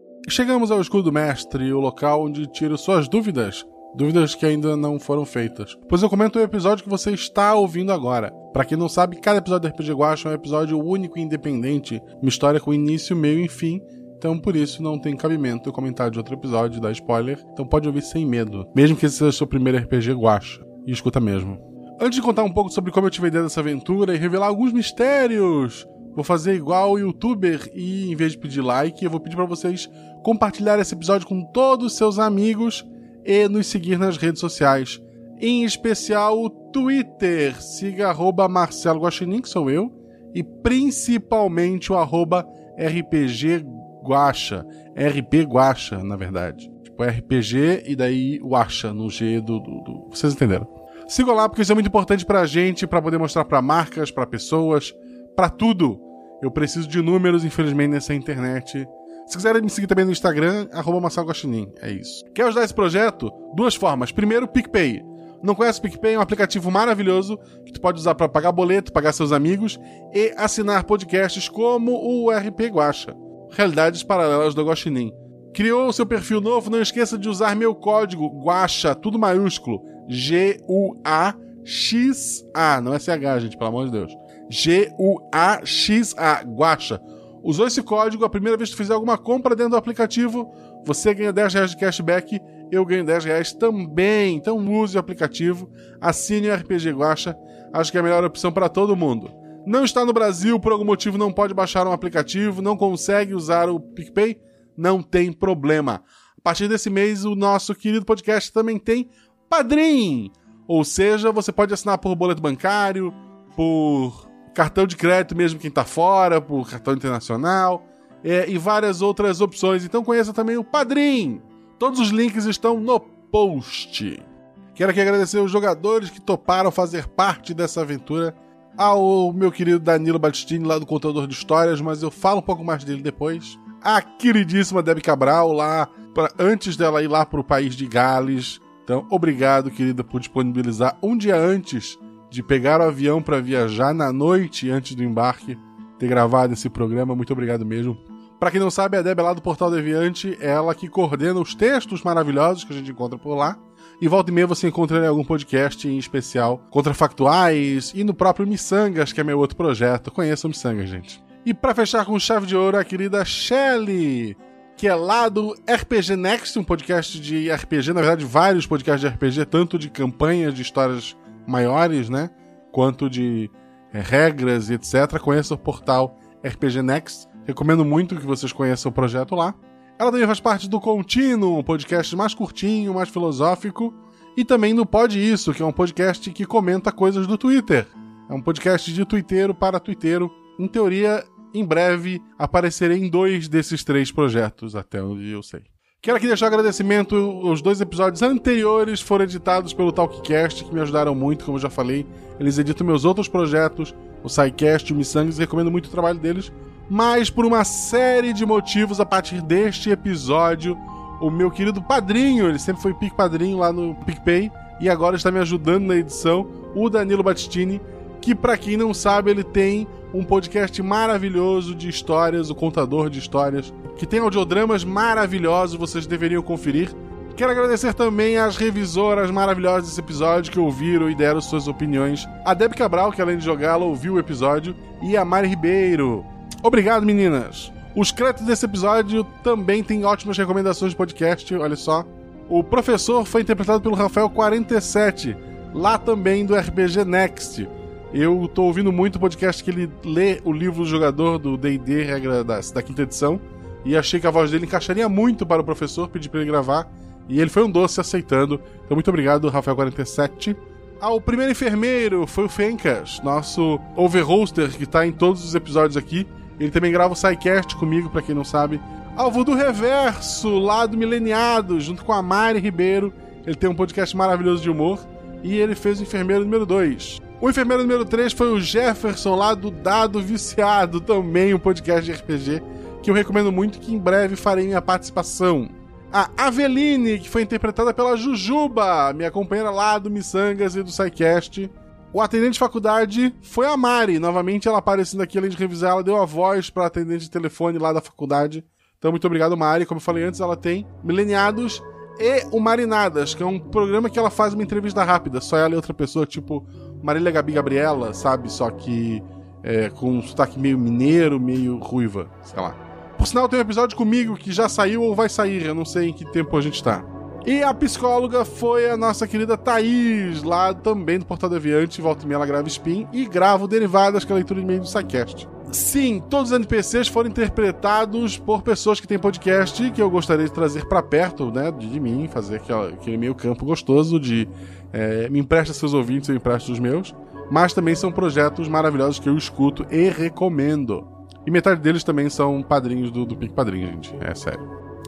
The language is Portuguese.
Chegamos ao Escudo Mestre, o local onde tiro suas dúvidas. Dúvidas que ainda não foram feitas. Pois eu comento o episódio que você está ouvindo agora. Pra quem não sabe, cada episódio do RPG Guacha é um episódio único e independente. Uma história com início, meio e fim. Então, por isso, não tem cabimento eu comentar de outro episódio, dar spoiler. Então, pode ouvir sem medo. Mesmo que esse seja o seu primeiro RPG Guacha. E escuta mesmo. Antes de contar um pouco sobre como eu tive a ideia dessa aventura e revelar alguns mistérios, vou fazer igual o youtuber e, em vez de pedir like, eu vou pedir pra vocês compartilhar esse episódio com todos os seus amigos e nos seguir nas redes sociais. em especial o Twitter. Siga arroba Marcelo Guaxinim, que sou eu, e principalmente o arroba RPG Guaxa. RP Guaxa, na verdade. Tipo, RPG e daí o Acha, no G do, do- do- Vocês entenderam? Sigam lá, porque isso é muito importante pra gente, pra poder mostrar pra marcas, pra pessoas, pra tudo. Eu preciso de números, infelizmente, nessa internet. Se quiserem me seguir também no Instagram, arroba Marcelo Guaxinim. É isso. Quer ajudar esse projeto? Duas formas. Primeiro, PicPay. Não conhece o PicPay? É um aplicativo maravilhoso que tu pode usar pra pagar boleto, pagar seus amigos e assinar podcasts como o RP Guacha. Realidades Paralelas do Guaxinim. Criou o seu perfil novo? Não esqueça de usar meu código GUAXA, tudo maiúsculo. G-U-A-X-A. Não é CH, gente, pelo amor de Deus. G-U-A-X-A. Guaxa. Usou esse código, a primeira vez que tu fizer alguma compra dentro do aplicativo, você ganha 10 reais de cashback, eu ganho 10 reais também. Então use o aplicativo, assine o RPG Guaxa. Acho que é a melhor opção para todo mundo não está no Brasil, por algum motivo não pode baixar um aplicativo, não consegue usar o PicPay, não tem problema. A partir desse mês, o nosso querido podcast também tem Padrim! Ou seja, você pode assinar por boleto bancário, por cartão de crédito mesmo quem está fora, por cartão internacional é, e várias outras opções. Então conheça também o Padrim! Todos os links estão no post. Quero aqui agradecer os jogadores que toparam fazer parte dessa aventura ao meu querido Danilo Battistini, lá do Contador de Histórias, mas eu falo um pouco mais dele depois. A queridíssima Debbie Cabral, lá, pra, antes dela ir lá pro país de Gales. Então, obrigado, querida, por disponibilizar um dia antes de pegar o avião para viajar na noite antes do embarque, ter gravado esse programa. Muito obrigado mesmo. Pra quem não sabe, a Deb é lá do Portal Deviante, é ela que coordena os textos maravilhosos que a gente encontra por lá. E volta e meia você encontra em algum podcast em especial Contrafactuais e no próprio Missangas, que é meu outro projeto. Conheça o Missangas, gente. E pra fechar com chave de ouro, a querida Shelley, que é lá do RPG Next, um podcast de RPG, na verdade, vários podcasts de RPG, tanto de campanhas, de histórias maiores, né? Quanto de eh, regras e etc. Conheça o portal RPG Next. Recomendo muito que vocês conheçam o projeto lá. Ela também faz parte do Continuum, um podcast mais curtinho, mais filosófico, e também no Pode Isso, que é um podcast que comenta coisas do Twitter. É um podcast de twitteiro para twitteiro. Em teoria, em breve aparecerei em dois desses três projetos, até onde eu sei. Quero aqui deixar um agradecimento. Os dois episódios anteriores foram editados pelo Talkcast, que me ajudaram muito, como eu já falei. Eles editam meus outros projetos, o SciCast, o Missangues, recomendo muito o trabalho deles. Mas por uma série de motivos, a partir deste episódio, o meu querido padrinho, ele sempre foi pic padrinho lá no PicPay, e agora está me ajudando na edição, o Danilo Battistini, que pra quem não sabe, ele tem um podcast maravilhoso de histórias, o Contador de Histórias, que tem audiodramas maravilhosos, vocês deveriam conferir. Quero agradecer também às revisoras maravilhosas desse episódio que ouviram e deram suas opiniões. A Deb Cabral, que além de jogá-la, ouviu o episódio, e a Mari Ribeiro. Obrigado, meninas! Os créditos desse episódio também têm ótimas recomendações de podcast, olha só. O professor foi interpretado pelo Rafael 47, lá também do RPG Next. Eu tô ouvindo muito o podcast que ele lê o livro do jogador do D&D, regra da, da quinta edição, e achei que a voz dele encaixaria muito para o professor, pedi para ele gravar, e ele foi um doce aceitando. Então muito obrigado, Rafael 47. Ao primeiro enfermeiro foi o Fencas, nosso overholster que tá em todos os episódios aqui. Ele também grava o SciCast comigo, para quem não sabe. Ao do Reverso, lá do Mileniado, junto com a Mari Ribeiro. Ele tem um podcast maravilhoso de humor. E ele fez o enfermeiro número 2. O enfermeiro número 3 foi o Jefferson, lá do Dado Viciado, também um podcast de RPG, que eu recomendo muito que em breve farei minha participação. A Aveline, que foi interpretada pela Jujuba, minha companheira lá do Missangas e do SciCast. O atendente de faculdade foi a Mari. Novamente, ela aparecendo aqui, além de revisar, ela deu a voz para atendente de telefone lá da faculdade. Então, muito obrigado, Mari. Como eu falei antes, ela tem Mileniados e o Marinadas, que é um programa que ela faz uma entrevista rápida. Só ela e outra pessoa, tipo Marília Gabi Gabriela, sabe? Só que é, com um sotaque meio mineiro, meio ruiva, sei lá. Por sinal, tem um episódio comigo que já saiu ou vai sair, eu não sei em que tempo a gente tá. E a psicóloga foi a nossa querida Thaís, lá também do Portal Deviante, volta e meia ela grava Spin e grava o Derivadas, que é a leitura de meio do SciCast. Sim, todos os NPCs foram interpretados por pessoas que têm podcast que eu gostaria de trazer pra perto, né, de, de mim, fazer aquela- aquele meio campo gostoso de é, me empresta seus ouvintes, eu empresto os meus. Mas também são projetos maravilhosos que eu escuto e recomendo. E metade deles também são padrinhos do, do Pique Padrinho, gente. É sério.